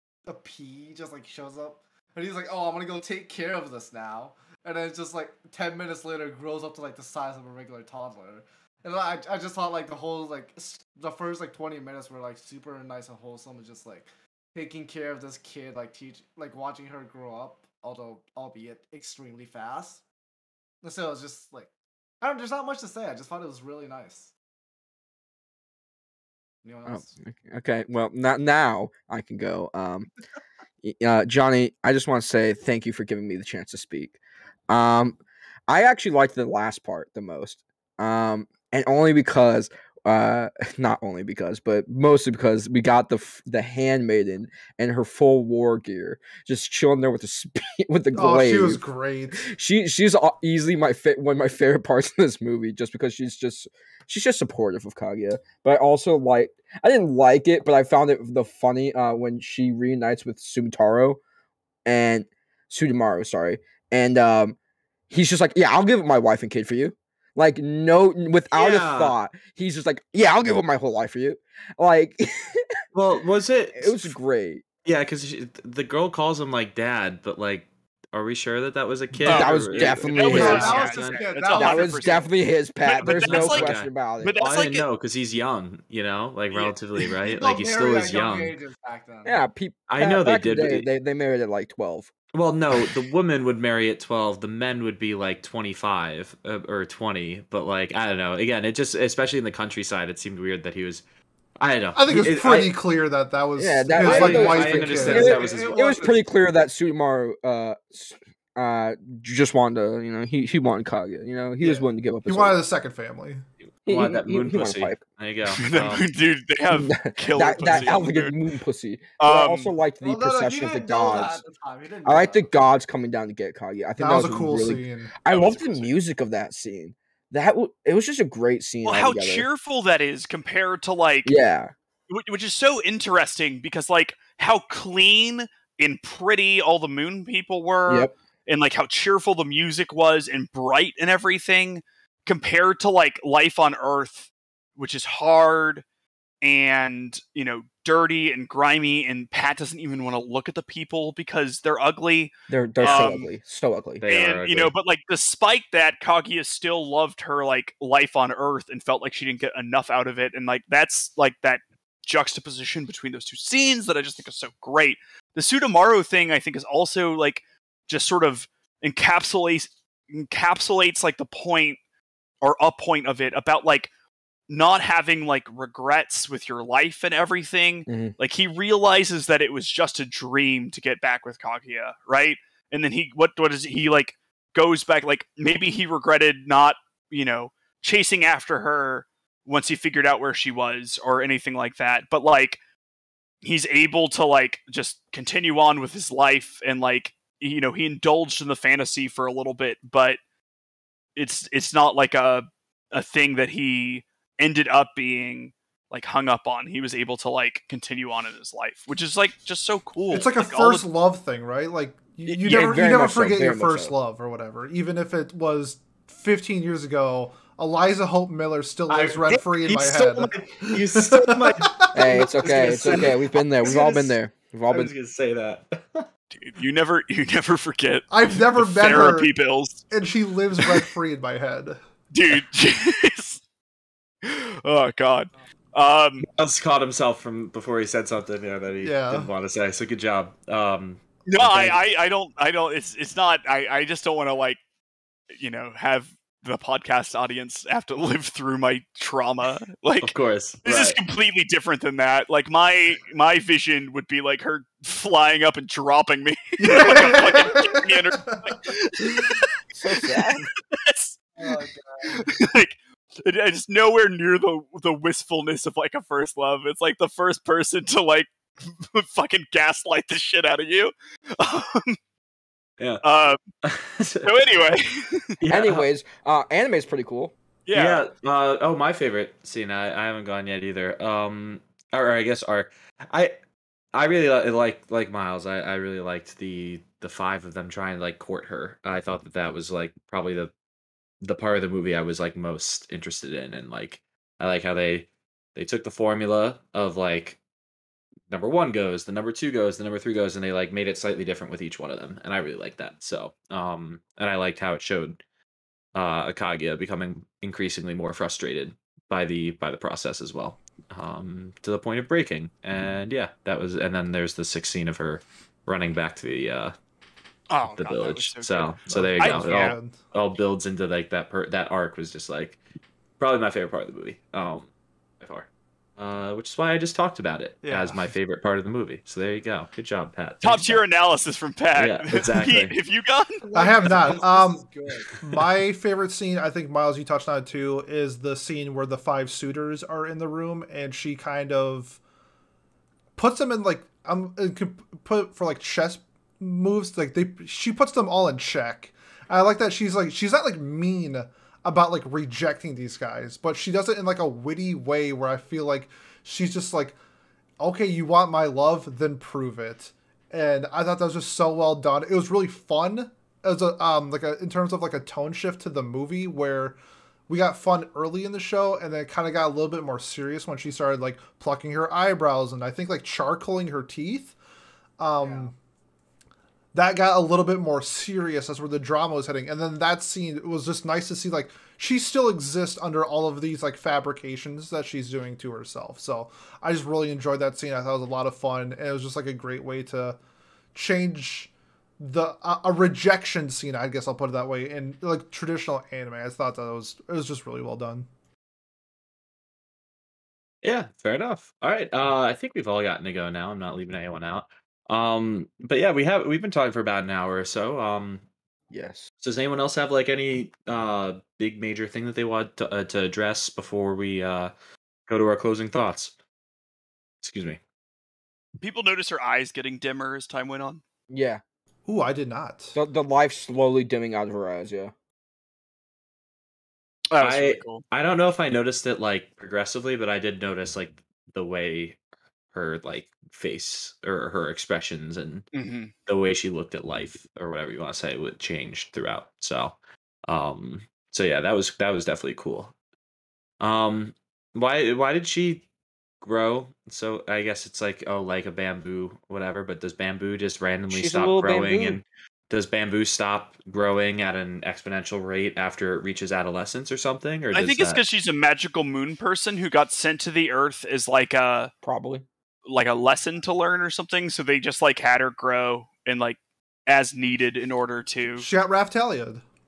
a pea just like shows up. And he's like oh I'm gonna go take care of this now. And then it's just like 10 minutes later grows up to like the size of a regular toddler. And I, I just thought like the whole like the first like 20 minutes were like super nice and wholesome and just like taking care of this kid like teach like watching her grow up although albeit extremely fast. And so it was just like I don't there's not much to say. I just thought it was really nice Anyone Oh, else? okay- okay. Well, not now I can go. Um, uh, Johnny, I just want to say thank you for giving me the chance to speak. Um, I actually liked the last part the most. Um, and only because, uh, not only because, but mostly because we got the the handmaiden and her full war gear just chilling there with the spe- with the Oh, glaive. she was great. she she's easily my fa- one of my favorite parts of this movie just because she's just she's just supportive of Kaguya. But I also like I didn't like it, but I found it the funny uh when she reunites with Sumitaro and Sutemaru, sorry. And um he's just like, "Yeah, I'll give up my wife and kid for you." Like no without Yeah. a thought. He's just like, "Yeah, I'll give up my whole life for you." Like Well, was it? it was great. Yeah, because the girl calls him like dad, but like, are we sure that that was a kid? That was definitely that was, his. his, That was his yeah, kid. That That was definitely his Pat. But- but There's no like- question about it. but Well, that's I like didn't a- know because he's young, you know, like Yeah. relatively, right? Like he still is at young. ages back then. Yeah, people. I know they did, the but day, they they married at like twelve. Well, no, the woman would marry at 12, the men would be like 25 uh, or 20, but like I don't know. Again, it just especially in the countryside, it seemed weird that he was I don't know. I think it was It- pretty I- clear that that was Yeah, that- his I- like I- wife I and understand kid. that was his It It was was- pretty clear that Sutemaru uh uh just wanted to, you know, he he wanted Kaguya. You know, he was Yeah. willing to give up He wanted life. a second family. He- wanted that moon he wanted pussy. pipe. There you go. Um, dude, they have killer that that pussy on elegant moon pussy. But I Um, also liked the Well, no, no, procession of the didn't know that gods. the time. He didn't I know like the gods coming down to get Kaguya. I think That was a cool really, scene. I That loved the cool scene. music of that scene. That w- it was just a great scene. well, how altogether. cheerful that is compared to like Yeah, which is so interesting because like how clean and pretty all the moon people were Yep. and like how cheerful the music was and bright and everything compared to like life on earth which is hard and you know dirty and grimy and pat doesn't even want to look at the people because they're ugly. They're they're so Um, ugly, so ugly. They and are you know but like despite that kaguya still loved her like life on earth and felt like she didn't get enough out of it and like that's like that juxtaposition between those two scenes that i just think is so great. The Sutemaru thing i think is also like just sort of encapsulates encapsulates like the point or a point of it about like not having like regrets with your life and everything Mhm. like he realizes that it was just a dream to get back with kaguya right and then he what what is he like goes back like maybe he regretted not you know chasing after her once he figured out where she was or anything like that but like he's able to like just continue on with his life and like you know he indulged in the fantasy for a little bit but it's it's not like a a thing that he ended up being like hung up on he was able to like continue on in his life which is like just so cool It's like a all the- first love thing, right? Like you, you Yeah, never you never much so, forget your first so. love or whatever, even if it was 15 years ago, Eliza Hope Miller still lives rent free in you my stole head. my- you stole my. Hey, it's okay. It's say- okay. We've been there. We've all been there. We've I all was been. gonna say that. Dude, you never you never forget I've never the met her, therapy bills. and she lives rent free in my head. Dude. Jeez. oh god. Um Miles caught himself from before he said something yeah, that he Yeah. didn't want to say. So good job. Um, No, Okay. I, I, I don't, I don't. It's, it's not. I, I just don't want to like, you know, have the podcast audience have to live through my trauma. Like, of course, this is completely different than that. Like, my, my vision would be like her flying up and dropping me. like a fucking kidney in her- So sad. It's Oh, God. like, it, it's nowhere near the the wistfulness of like a first love. It's like the first person to like fucking gaslight the shit out of you. Um, Yeah. Uh, so anyway, Yeah. Anyways, uh, anime is pretty cool. yeah. Yeah. uh, oh, my favorite scene. I, I haven't gone yet either. Um, or, I guess arc. I I really li- like like Miles. I, I really liked the the five of them trying to like court her. I thought that that was like probably the the part of the movie I was like most interested in, and like I like how they they took the formula of like number one goes, the number two goes, the number three goes, and they like made it slightly different with each one of them, and I really liked that. So um, and I liked how it showed uh, Akagia becoming increasingly more frustrated by the by the process as well, um, to the point of breaking. And yeah, that was. And then there's the sixth scene of her running back to the uh, Oh, the God, village. so So so, there you I- go. It all, Yeah. all builds into like that. Per- that arc was just like probably my favorite part of the movie. Um, by far. Uh, which is why I just talked about it Yeah. as my favorite part of the movie. So there you go. Good job, Pat. Top Thanks, tier Pat. analysis from Pat. Yeah, exactly. Pete, have you gone? I have not. Um. My favorite scene, I think Miles, you touched on it too, is the scene where the five suitors are in the room and she kind of puts them in like um uh, could put for like chess moves. Like they, she puts them all in check. I like that she's like she's not like mean about like rejecting these guys, but she does it in like a witty way where I feel like she's just like, okay, you want my love, then prove it. And I thought that was just so well done. It was really fun as a um like a in terms of like a tone shift to the movie where we got fun early in the show and then it kind of got a little bit more serious when she started like plucking her eyebrows and I think like charcoaling her teeth. Um that got a little bit more serious as where the drama was heading and then that scene it was just nice to see like she still exists under all of these like fabrications that she's doing to herself so i just really enjoyed that scene i thought it was a lot of fun and it was just like a great way to change the uh, a rejection scene i guess i'll put it that way in like traditional anime i thought that was it was just really well done Yeah, fair enough. All right. Uh, I think we've all gotten to go now. I'm not leaving anyone out. Um, but yeah, we have we've been talking for about an hour or so. Um, Yes. does anyone else have like any uh big major thing that they want to, uh, to address before we uh go to our closing thoughts? Excuse me. People notice her eyes getting dimmer as time went on. Yeah. Ooh, i did not The the life slowly dimming out of her eyes. Yeah. I- really cool. I don't know if I noticed it like progressively, but I did notice like the way her like face or her expressions and hmm the way she looked at life or whatever you want to say would change throughout. So, um, so yeah, that was that was definitely cool. Um, why why did she grow? So I guess it's like oh, like a bamboo, whatever. But does bamboo just randomly She's stop growing? bamboo. And does bamboo stop growing at an exponential rate after it reaches adolescence or something? Or I think it's because she's a magical moon person who got sent to the Earth as like a Probably. Like a lesson to learn or something. So they just like had her grow and like as needed in order to. she got Raphtalia'd